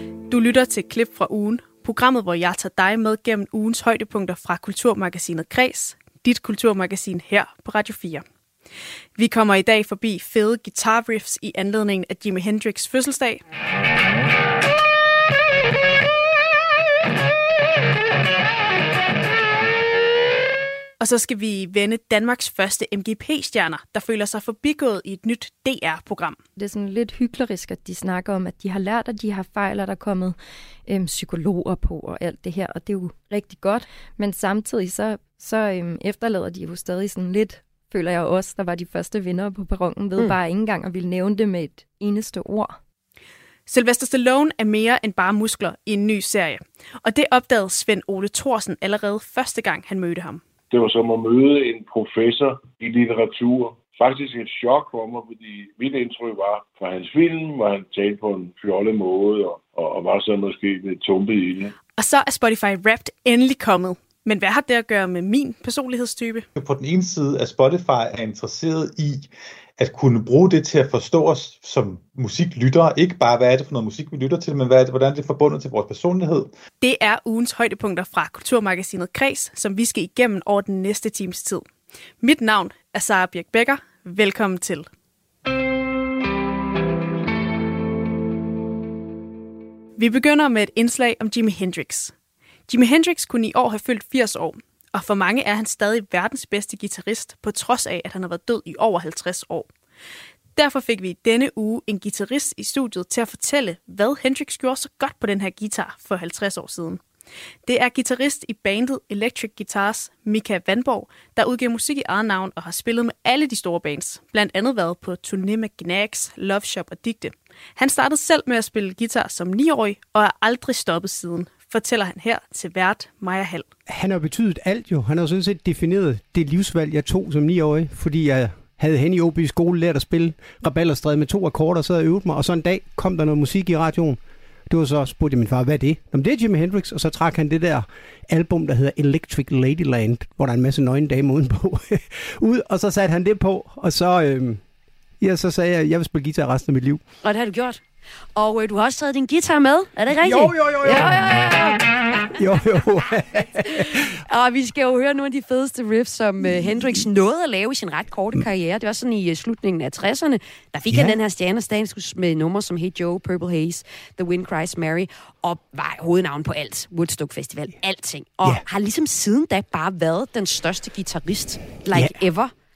Du lytter til klip fra ugen, programmet, hvor jeg tager dig med gennem ugens højdepunkter fra Kulturmagasinet Kres, dit kulturmagasin her på Radio 4. Vi kommer i dag forbi fede guitar riffs i anledning af Jimi Hendrix fødselsdag. Og så skal vi vende Danmarks første MGP-stjerner, der føler sig forbigået i et nyt DR-program. Det er sådan lidt hyklerisk, at de snakker om, at de har lært, at de har fejl, og der er kommet øhm, psykologer på og alt det her, og det er jo rigtig godt. Men samtidig så, så øhm, efterlader de jo stadig sådan lidt, føler jeg også, der var de første vinder på perronen ved mm. bare ikke engang at ville nævne det med et eneste ord. Sylvester Stallone er mere end bare muskler i en ny serie. Og det opdagede Svend Ole Thorsen allerede første gang, han mødte ham. Det var som at møde en professor i litteratur. Faktisk et chok for mig, fordi mit indtryk var fra hans film, hvor han talte på en fjollet måde og, og, og var så måske lidt tumpet i det. Og så er Spotify Wrapped endelig kommet. Men hvad har det at gøre med min personlighedstype? På den ene side er Spotify er interesseret i at kunne bruge det til at forstå os som musiklyttere. Ikke bare, hvad er det for noget musik, vi lytter til, men hvad er det, hvordan det er forbundet til vores personlighed. Det er ugens højdepunkter fra Kulturmagasinet Kreds, som vi skal igennem over den næste times tid. Mit navn er Sara Birk Becker. Velkommen til. Vi begynder med et indslag om Jimi Hendrix. Jimi Hendrix kunne i år have fyldt 80 år, og for mange er han stadig verdens bedste guitarist, på trods af, at han har været død i over 50 år. Derfor fik vi i denne uge en guitarist i studiet til at fortælle, hvad Hendrix gjorde så godt på den her guitar for 50 år siden. Det er guitarist i bandet Electric Guitars, Mika Vandborg, der udgiver musik i eget navn og har spillet med alle de store bands, blandt andet været på turné med Gnags, Love Shop og Digte. Han startede selv med at spille guitar som 9-årig og er aldrig stoppet siden, fortæller han her til vært Maja Hall. Han har betydet alt jo. Han har sådan set defineret det livsvalg, jeg tog som 9-årig, fordi jeg havde hen i OB skole lært at spille rabalderstræde med to akkorder, så jeg øvet mig, og så en dag kom der noget musik i radioen. Det var så, spurgte jeg min far, hvad er det? Jamen, det er Jimi Hendrix, og så trak han det der album, der hedder Electric Ladyland, hvor der er en masse nøgne dame udenpå, ud, og så satte han det på, og så, øh, ja, så sagde jeg, at jeg vil spille guitar resten af mit liv. Og det har du gjort? Og øh, du har også taget din guitar med, er det rigtigt? Jo, jo, jo, jo. jo, jo, jo. Jo, jo. og vi skal jo høre nogle af de fedeste riffs, som uh, Hendrix nåede at lave i sin ret korte karriere. Det var sådan i uh, slutningen af 60'erne. Der fik ja. han den her stjernestatus med numre som Hey Joe, Purple Haze, The Wind Cries Mary, og var hovednavn på alt. Woodstock Festival, alting. Og ja. har ligesom siden da bare været den største guitarist, like ja. ever.